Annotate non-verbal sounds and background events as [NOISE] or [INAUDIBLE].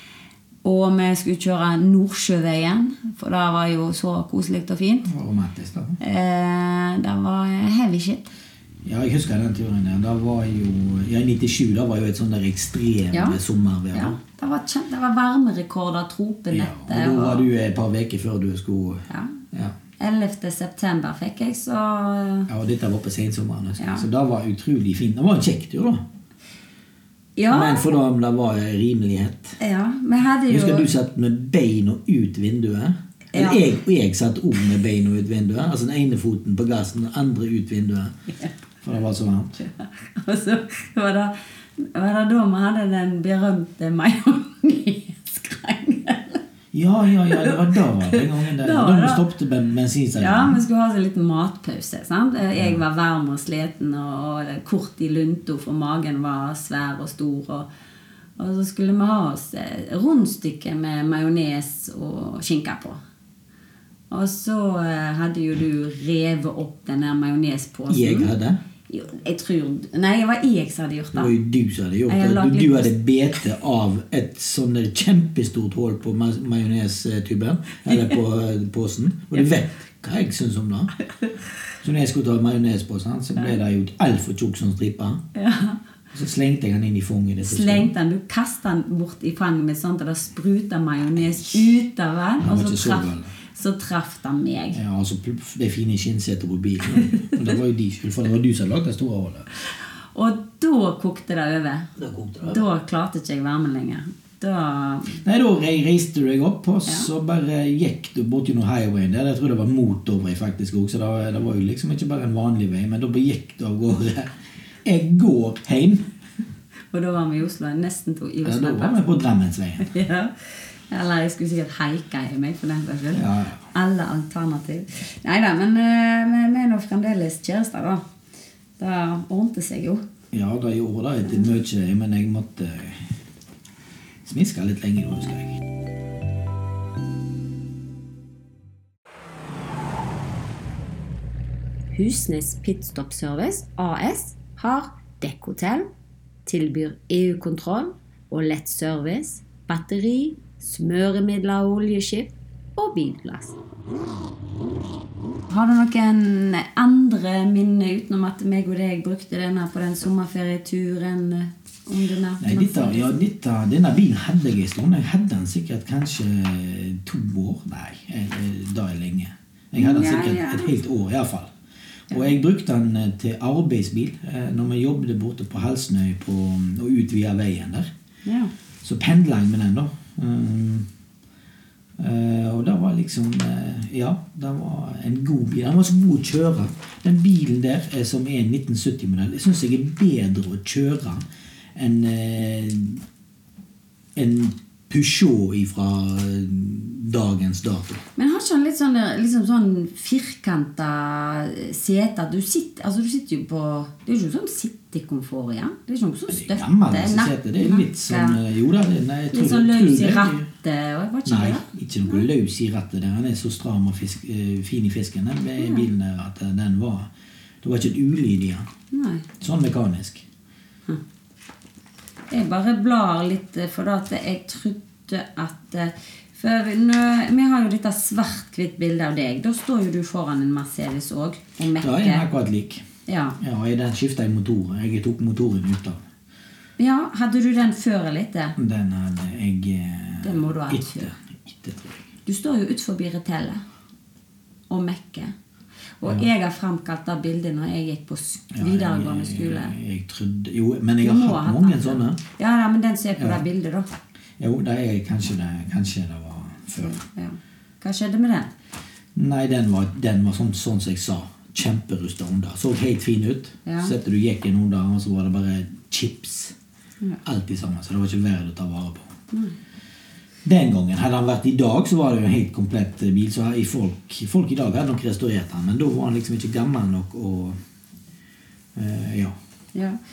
Og vi skulle kjøre Nordsjøveien, for det var jo så koselig og fint. Det var romantisk, da. Eh, det var heavy shit. Ja, jeg husker den turen der. Da var jo Ja, i 97 da var jo et sånn der ekstremt Ja. sommervær. Ja, det var, kjem- det var varmerekorder, Ja, og tropenettet da var og du et par uker før du skulle ja. ja. 11. september fikk jeg, så eh, Ja, og dette var på sensommeren. altså. Ja. Så det var utrolig fint. Det var en kjekk tur, da. Ja. Men for da det var rimelighet. ja vi hadde Jeg jo husker du satt med beina ut vinduet. Eller Ja. jeg, jeg satt om med beina ut vinduet. Altså den ene foten på gassen, den andre ut vinduet. For det var så varmt. [LAUGHS] Og så var det, var det da vi hadde den berømte majoneskrangelen. Ja, ja, ja, det var da den gangen. Der. Da Da var vi det- stoppet ben- Ja, bensinstasjonen. vi skulle ha oss en liten matpause. sant? Jeg var varm og sliten og og kort i lunta, for magen var svær og stor. og og så skulle vi ha oss eh, rundstykke med majones og skinke på. Og så eh, hadde jo du revet opp den der majonespåsen. Jeg hadde. Jo, jeg tror Nei, det var jeg som hadde gjort Det det. var jo du som hadde gjort Jeg har det. lagt Du, litt- du hadde bete av et sånn der kjempestort hull på ma majonestuben. [LAUGHS] Eller på eh, posen. Og du vet hva jeg syns om det. Så når jeg skulle ta majonespåsen, så ble det jo altfor tjukk som stripe. Ja. Så slengte jeg den inn i fanget. ditt. Slengte den, du kastet den bort i fanget mitt sånn at det spruta majones ut av den, Den var og ikke så så traff, gal. så traff den meg. Ja, altså pluff, Det fine skinnsetet på bilen. Og det var jo de skyld, for det var du som hadde lagd det store hullet. Og da kokte det over. Da kokte det. Da klarte ikke jeg varmen lenger. Da Nei, da re- reiste du deg opp, og så bare gikk du bort gjennom highwayen der. Jeg tror det var motorvei faktisk også, så det, det var jo liksom ikke bare en vanlig vei, men da bare gikk du av gårde. Jeg går hjem. Og da var vi i Oslo, nesten to i Ja, Oslo. da var vi på Drammensveien. [LAUGHS] Ja. Eller jeg skulle sikkert haika i meg, for den saks skyld. Ja, ja. Alle alternativ. Nei da, men eh, vi vi er nå fremdeles kjærester, da. Det ordnet seg jo. Ja, da gjorde det etter mye, men jeg måtte smiske litt lenger, nå, husker jeg. Husnes Pitstop Service AS har dekkhotell, tilbyr EU-kontroll og lett service, batteri, smøremidler og oljeskip og bilglass. Har du noen andre minner utenom at meg og deg brukte denne på den sommerferieturen? eh, Om denne, Nei, dette, ja, dette, denne bilen hadde jeg en stund. Jeg hadde den sikkert kanskje to år. Nei, jeg- da er lenge. Jeg hadde den Ja, sikkert ja. et helt år iallfall. Og jeg brukte den eh, til arbeidsbil eh, når vi jobbet borte på Halsnøy på, og ut via veien der. Ja. Så pendla jeg med den, da. Mm. Eh, og det var liksom eh, Ja, det var en god bil. Den var så god å kjøre. Den bilen der eh, som er en 1970-modell, syns jeg er bedre å kjøre enn eh, en Peugeot fra dagens dato. Men har ikke han litt sånn, der- liksom sånn firkanta sete? at Du sitter, altså du sitter jo på Det er jo ikke sånn sittekomfort igjen. Det er ikke noe sånn Det støtte. er gammel, så sier jeg at det er litt nakke. sånn eh, Jo da, det, nei, jeg tror- Litt sånn tror løs det i er- rattet og var ikke Nei, det? ikke noe løs i rattet. der. Han er så stram og fisk, eh, fin i fisken den med bilen der at eh, den var Det var ikke et ulyd i den. Nei. Sånn mekanisk. Jeg bare blar litt, eh, for da at jeg trodde at eh, For vi- nå, vi har jo dette svart-hvitt bildet av deg. Da står jo du foran en Mercedes òg og Da er den mekker. akkurat lik. Ja. Ja, og i den skifta jeg motor. Jeg tok motoren ut av ja. Hadde du den før eller etter? den. hadde jeg eh, Den må du ha etter. Etter, tror jeg. Du står jo utenfor retellet og mekker. Og jeg har fremkalt det bildet når jeg gikk på sk- Ja, videregående jeg- skole. Jeg, jeg trodde, jo, men jeg Du har må ha hatt hatt mange den før. sånne. Ja, ja, men den som er på det bildet, da. Jo, det er kanskje det, kanskje det var før. Ja. Hva skjedde med den? Nei, den var, den var sånn, sånn som jeg sa. Kjemperusta under. Så helt fin ut. Ja. Sette du jekken under, og så var det bare chips. Alt i sammen. Så det var ikke verdt å ta vare på. Den gangen. Hadde han vært i dag, så var det jo en helt komplett eh, bil. Så her i folk, folk i dag hadde nok restaurert han, men da var han liksom ikke gammel nok å eh, Ja. Ja.